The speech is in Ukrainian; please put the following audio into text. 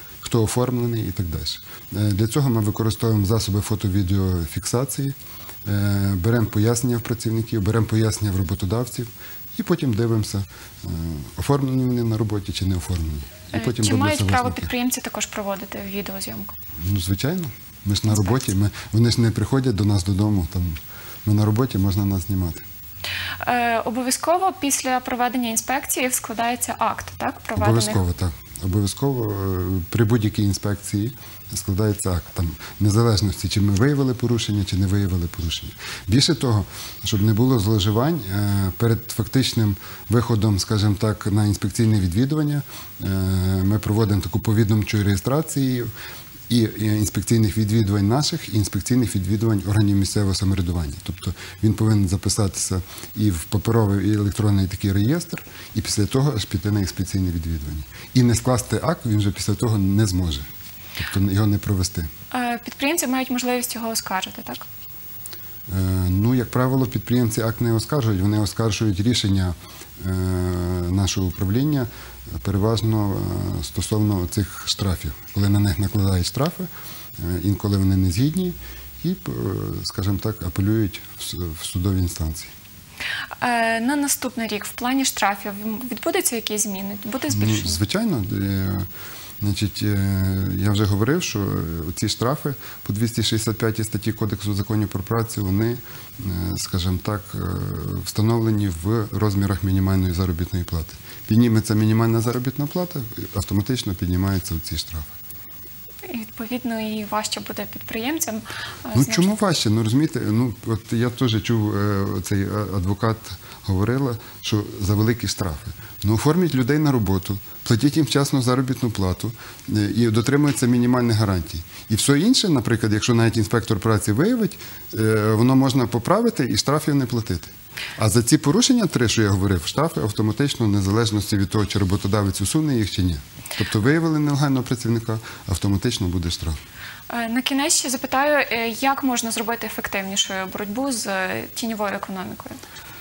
хто оформлений і так далі. Е, Для цього ми використовуємо засоби фото-відеофіксації, е, беремо пояснення в працівників, беремо пояснення в роботодавців і потім дивимося, е, оформлені вони на роботі чи не оформлені. І Е, потім Чи мають право висновки. підприємці також проводити відеозйомку? Ну, звичайно, ми ж на роботі, ми, вони ж не приходять до нас додому, там, ми на роботі, можна нас знімати. Е, обов'язково після проведення інспекції складається акт, так? Проведених Обов'язково так. Обов'язково е, при будь-якій інспекції складається акт там незалежності, чи ми виявили порушення, чи не виявили порушення. Більше того, щоб не було зловживань е, перед фактичним виходом, скажімо так, на інспекційне відвідування, е, ми проводимо таку повідомчу реєстрацію. І інспекційних відвідувань наших, і інспекційних відвідувань органів місцевого самоврядування. Тобто він повинен записатися і в паперовий, і електронний такий реєстр, і після того аж піти на інспекційне відвідування. І не скласти акт він вже після того не зможе. Тобто його не провести. Підприємці мають можливість його оскаржити, так? Е, Ну, як правило, підприємці акт не оскаржують, вони оскаржують рішення е, нашого управління переважно е, стосовно цих штрафів. Коли на них накладають штрафи, е, інколи вони не згідні і, е, скажімо так, апелюють в судові інстанції. На наступний рік в плані штрафів відбудуться якісь зміни? Буде Ну, збільшення? звичайно, значить, е, я вже говорив, що е, ці штрафи по 265 статті Кодексу законів про працю, вони, е, скажімо так, встановлені в розмірах мінімальної заробітної плати. Підніметься мінімальна заробітна плата, автоматично піднімаються ці штрафи. І відповідно і важче буде підприємцям. Ну чому важче? Ну розумієте, ну от я теж чув, е, цей е, адвокат говорила, що за великі штрафи. Ну оформіть людей на роботу, платіть їм вчасно заробітну плату е, і дотримуються мінімальних гарантій. І все інше, наприклад, якщо навіть інспектор праці виявить, воно можна поправити і штрафів не платити. А за ці порушення, три, що я говорив, штрафи автоматично, незалежності від того, чи роботодавець усуне їх чи ні. Тобто виявили нелегального працівника, автоматично буде штраф. Е, На кінець ще запитаю, е, як можна зробити ефективнішою боротьбу з е, тіньовою економікою,